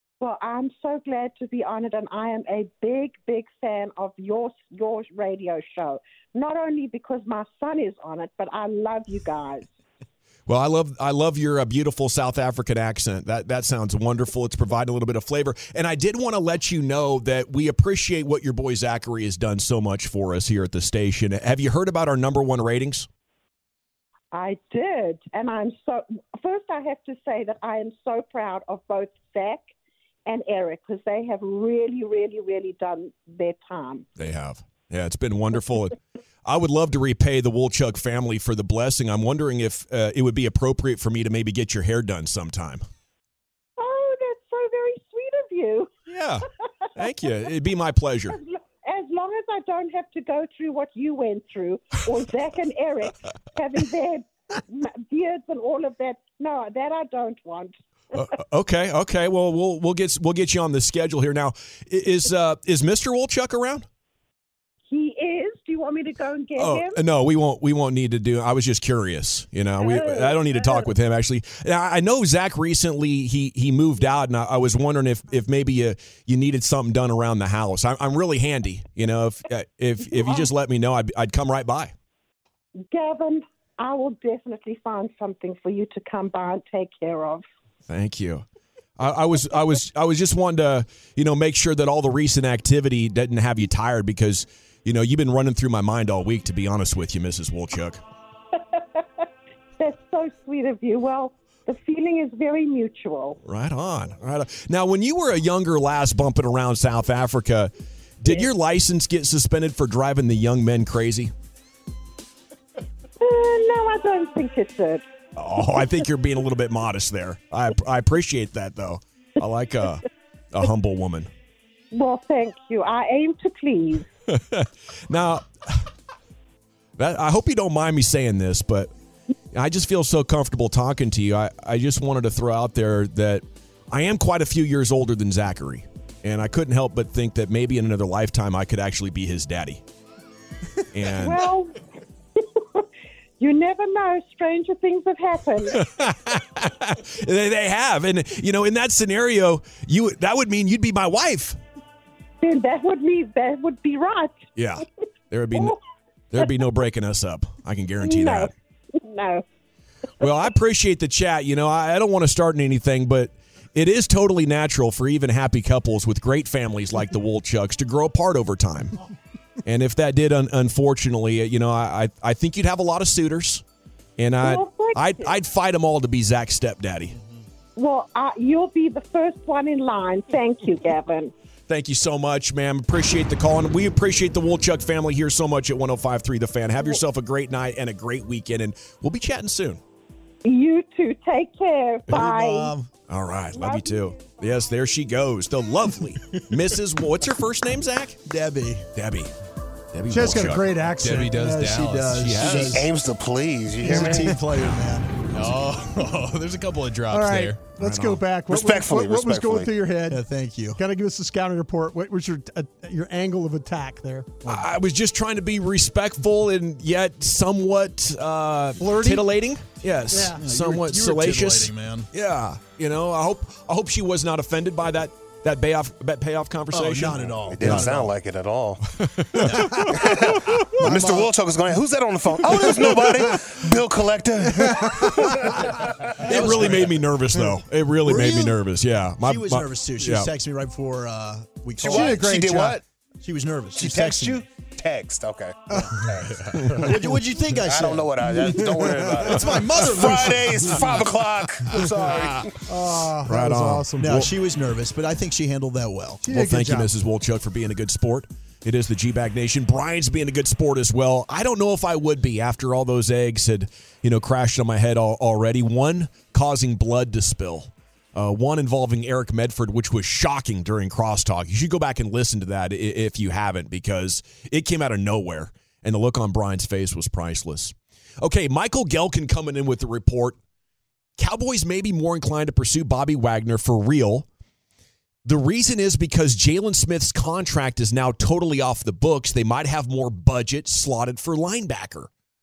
Well, I'm so glad to be on it, and I am a big, big fan of your your radio show. Not only because my son is on it, but I love you guys. Well, I love I love your uh, beautiful South African accent. That that sounds wonderful. It's providing a little bit of flavor. And I did want to let you know that we appreciate what your boy Zachary has done so much for us here at the station. Have you heard about our number one ratings? I did, and I'm so. First, I have to say that I am so proud of both Zach and Eric because they have really, really, really done their time. They have. Yeah, it's been wonderful. I would love to repay the Woolchuck family for the blessing. I'm wondering if uh, it would be appropriate for me to maybe get your hair done sometime. Oh, that's so very sweet of you. Yeah. Thank you. It'd be my pleasure. As long as I don't have to go through what you went through, or Zach and Eric having their m- beards and all of that. No, that I don't want. Uh, okay, okay. Well, we'll we'll get we'll get you on the schedule here now. I- Is uh is Mr. Woolchuck around? He is. Do you want me to go and get him? no, we won't. We won't need to do. I was just curious. You know, we, Oh, I don't need to talk with him actually. And I I know Zach recently he he moved out, and I, I was wondering if if maybe you you needed something done around the house. I'm, I'm really handy. You know, if uh, if if you just let me know, I'd, I'd come right by. Gavin, I will definitely find something for you to come by and take care of. Thank you. I, I was I was I was just wanting to you know make sure that all the recent activity doesn't have you tired because you know you've been running through my mind all week. To be honest with you, Mrs. Wolchuk. That's so sweet of you. Well, the feeling is very mutual. Right on. Right on. Now, when you were a younger lass bumping around South Africa, did your license get suspended for driving the young men crazy? Uh, no, I don't think it did. Oh, I think you're being a little bit modest there. I, I appreciate that, though. I like a, a humble woman. Well, thank you. I aim to please. Now, that, I hope you don't mind me saying this, but I just feel so comfortable talking to you. I, I just wanted to throw out there that I am quite a few years older than Zachary, and I couldn't help but think that maybe in another lifetime I could actually be his daddy. And Well, you never know. Stranger things have happened. they, they have, and you know, in that scenario, you that would mean you'd be my wife. then that would be that would be right. Yeah, there would be no, there'd be no breaking us up. I can guarantee No, that. no. Well, I appreciate the chat. You know, I, I don't want to start in anything, but it is totally natural for even happy couples with great families like the Woolchucks to grow apart over time. And if that did, un- unfortunately, uh, you know, I, I I think you'd have a lot of suitors, and I Well, thank I'd, you. I'd fight them all to be Zach's stepdaddy. Well, uh, you'll be the first one in line. Thank you, Gavin. Thank you so much, ma'am. Appreciate the call. And we appreciate the Woolchuck family here so much at 1053 The Fan. Have yourself a great night and a great weekend. And we'll be chatting soon. You too. Take care. Bye. Mom, All right. Love, you too. Yes, there she goes. The lovely Mrs. Wo- What's her first name, Zach? Debbie. Debbie. Debbie She's got a Woolchuck. great accent. Debbie does Yeah, she Dallas. does. She has. does. Aims to please. You hear She's me? a team player, man. Oh, there's a couple of drops All right, there. let's Right go on. back. What, Respectfully, what, what was going respectfully. through your head? Yeah, thank you. Got to give us the scouting report. What was your uh, your angle of attack there? I I was just trying to be respectful and yet somewhat uh, Flirty? titillating. Yes, Yeah. Yeah, you were- somewhat you were salacious. titillating, man. Yeah, you know. I hope I hope she was not offended by that that payoff that payoff Oh, conversation. not at all. It didn't sound like it at all. Mr. Woolchuck was going, who's that on the phone? Oh, there's nobody. Bill Collector. It really made me nervous, though. It really Were made me you? nervous. Yeah, She was nervous too. She yeah. was texting me right before uh, we She called. what? She did what? She was nervous. She was text texting you? me. Text, okay. What'd you, what'd you think I I said? don't know what I, don't worry about it. It's My mother. Friday, it's 5 o'clock. I'm sorry. Oh, Ah, Right that was on. awesome. No, she was nervous, but I think she handled that well. She did a Well, good thank you, job. Mrs. Wolchuk, for being a good sport. It is the G Bag Nation. Brian's being a good sport as well. I don't know if I would be after all those eggs had, you know, crashed on my head al- already. One causing blood to spill. Uh, one involving Eric Medford, which was shocking during crosstalk. You should go back and listen to that i- if you haven't, because it came out of nowhere, and the look on Brian's face was priceless. Okay, Michael Gelkin coming in with the report. Cowboys may be more inclined to pursue Bobby Wagner for real the reason is because Jalen Smith's contract is now totally off the books. They might have more budget slotted for linebacker.